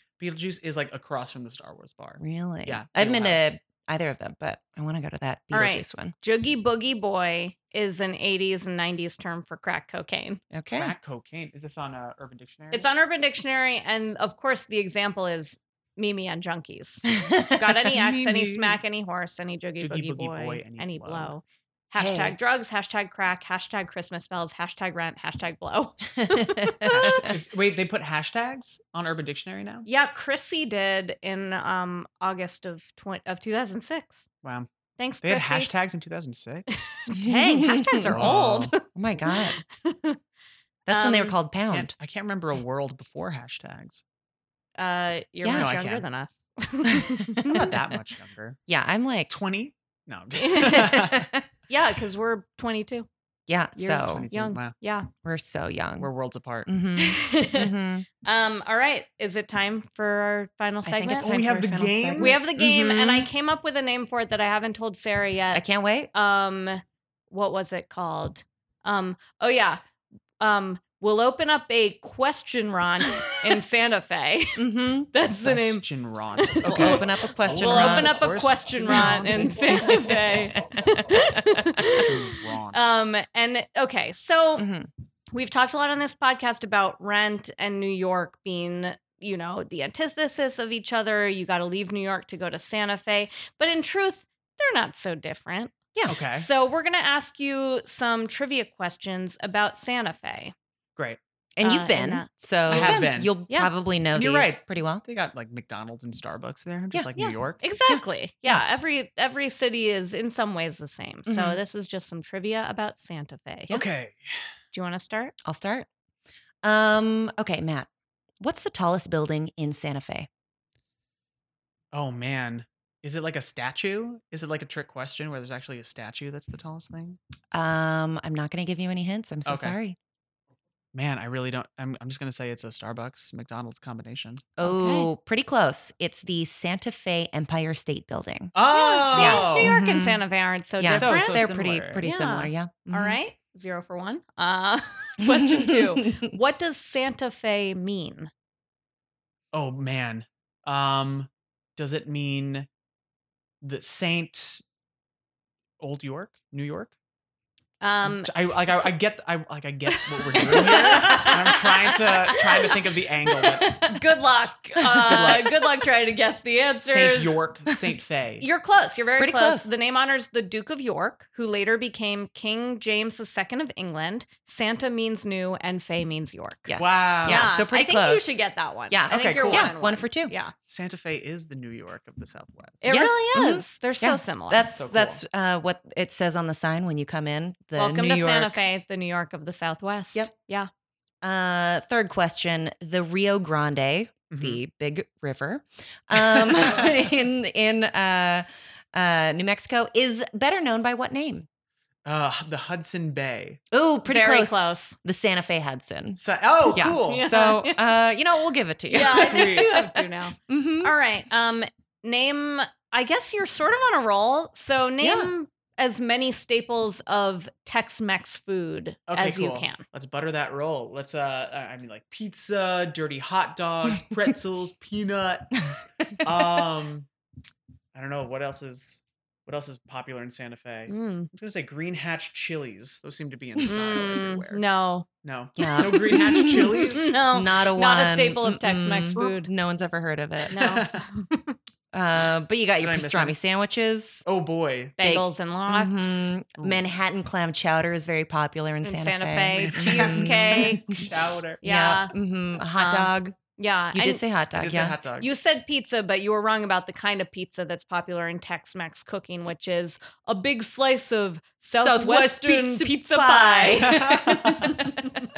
Beetlejuice is like across from the Star Wars bar. Really? Yeah, I haven't been Beetlehouse. to either of them, but I want to go to that All right. Beetlejuice one. Joogie boogie boy is an 80s and 90s term for crack cocaine. Okay. Crack cocaine. Is this on uh, Urban Dictionary? It's on Urban Dictionary. And of course, the example is Mimi and Junkies. Got any axe, any Mimi. smack, any horse, any joogie, Joogie boogie, boy, any, blow. Hashtag Hey. drugs, hashtag crack, hashtag Christmas bells, hashtag rent, hashtag blow. It's- Wait, they put hashtags on Urban Dictionary now. Yeah, Chrissy did in um August of 20, of 2006. Wow, Thanks, they had Chrissy. hashtags in 2006. Dang, hashtags are old. Oh my god. That's when they were Um, called I Pound. can't, I can't remember a world before hashtags. Uh, you're Yeah. No, much I younger can. than us. I'm not that much younger. Yeah, I'm like Twenty? No. I'm just- Yeah, yeah, because we're 22. Years. so 22, young. Wow. Yeah. we're so young. We're Mm-hmm. worlds apart. Mhm. Mhm. um. All right. Is it time for our final I think segment? it's Oh, time we for have our the final game? segment. we have the game, and I Mhm. came up with a name for it that I haven't told Sarah yet. I can't wait. um what was it called um oh yeah um We'll open up a question rant in Santa Fe. Mm-hmm. That's the name. Question Rant. We'll Okay. open up a question. We'll round. open up a Source? question rant in Santa Fe. Question Rant. um, and okay, so Mhm. we've talked a lot on this podcast about rent and New York being, you know, the antithesis of each other. You got to leave New York to go to Santa Fe. But in truth, they're not so different. okay. So we're going to ask you some trivia questions about Santa Fe. Great. And you've uh, been, and, uh, so I have been. you'll Yeah. probably know And these you're right. pretty well. They got like McDonald's and Starbucks there, just Yeah, like yeah. New York. Exactly. Yeah. Every every city is in some ways the same. So Mhm. this is just some trivia about Santa Fe. Okay. Do you want to start? I'll start. Um, okay, Matt. What's the tallest building in Santa Fe? Oh man. Is it like a statue? Is it like a trick question where there's actually a statue that's the tallest thing? Um, I'm not going to give you any hints. I'm so Okay. sorry. Man, I really don't. I'm, I'm just going to say it's a Starbucks McDonald's combination. Oh, pretty close. It's the Santa Fe Empire State Building. Oh, Yeah. New York and Mhm. Santa Fe aren't so Yeah. So- different. so They're pretty similar. Mm-hmm. pretty Yeah. similar, yeah. All Mhm. right. Zero for one. Uh, question two. what does Santa Fe mean? Oh man. Um, does it mean the Saint Old York, New York? Um, I like I, I get I like I get what we're doing here. and I'm trying to trying to think of the angle. But good luck. Uh, good luck. trying to guess the answers. Saint York, Saint Fay. You're close. You're very Pretty close. close. The name honors the Duke of York, who later became King James II of England. Santa means new, and Fay means York. Ah, Yes. Wow. Yeah, so pretty I think you close. should get that one. Yeah. I think Oh. Okay, you're cool. one, Yeah, on one for two. Yeah, Santa Fe is the New York of the Southwest. it Yes. really Mhm. is. They're so Yeah. similar. That's So cool. that's uh, what it says on the sign when you come in. The welcome New to York. Santa Fe, the New York of the Southwest. Yep. Yeah. Uh, third question: The Rio Grande, Mhm. the big river, um, in in uh, uh, New Mexico, is better known by what name? Uh, the Hudson Bay. Oh, pretty Very close. close. The Santa Fe Hudson. So, oh, Yeah. cool. Yeah. So, uh, you know, we'll give it to you. Yeah, I think Sweet. you have two now. Mhm. All right. Um, name. I guess you're sort of on a roll. So name as many staples of Tex-Mex food Okay, as you cool. can. Let's butter that roll. Let's uh, uh, I mean, like pizza, dirty hot dogs, pretzels, peanuts. Um, I don't know what else is what else is popular in Santa Fe. I'm Mm. just gonna say green hatch chilies. Those seem to be in style Mm, everywhere. no, No, Yeah. no green hatch chilies. no, Not a one. Not a staple of Tex-Mex Mm-mm. food. No one's ever heard of it. no. Uh, but you got Did your I miss pastrami any? sandwiches. Oh boy. Bagels and lox Mhm. Ooh. Manhattan clam chowder is very popular in in Santa, Santa Fe, Manhattan. cheesecake. Chowder. Yeah, hmm A hot Um, dog. yeah. You And did say hot dog. Just yeah. yeah. hot dogs. you said pizza, but you were wrong about the kind of pizza that's popular in Tex-Mex cooking, which is a big slice of southwestern pizza pizza pie. pie.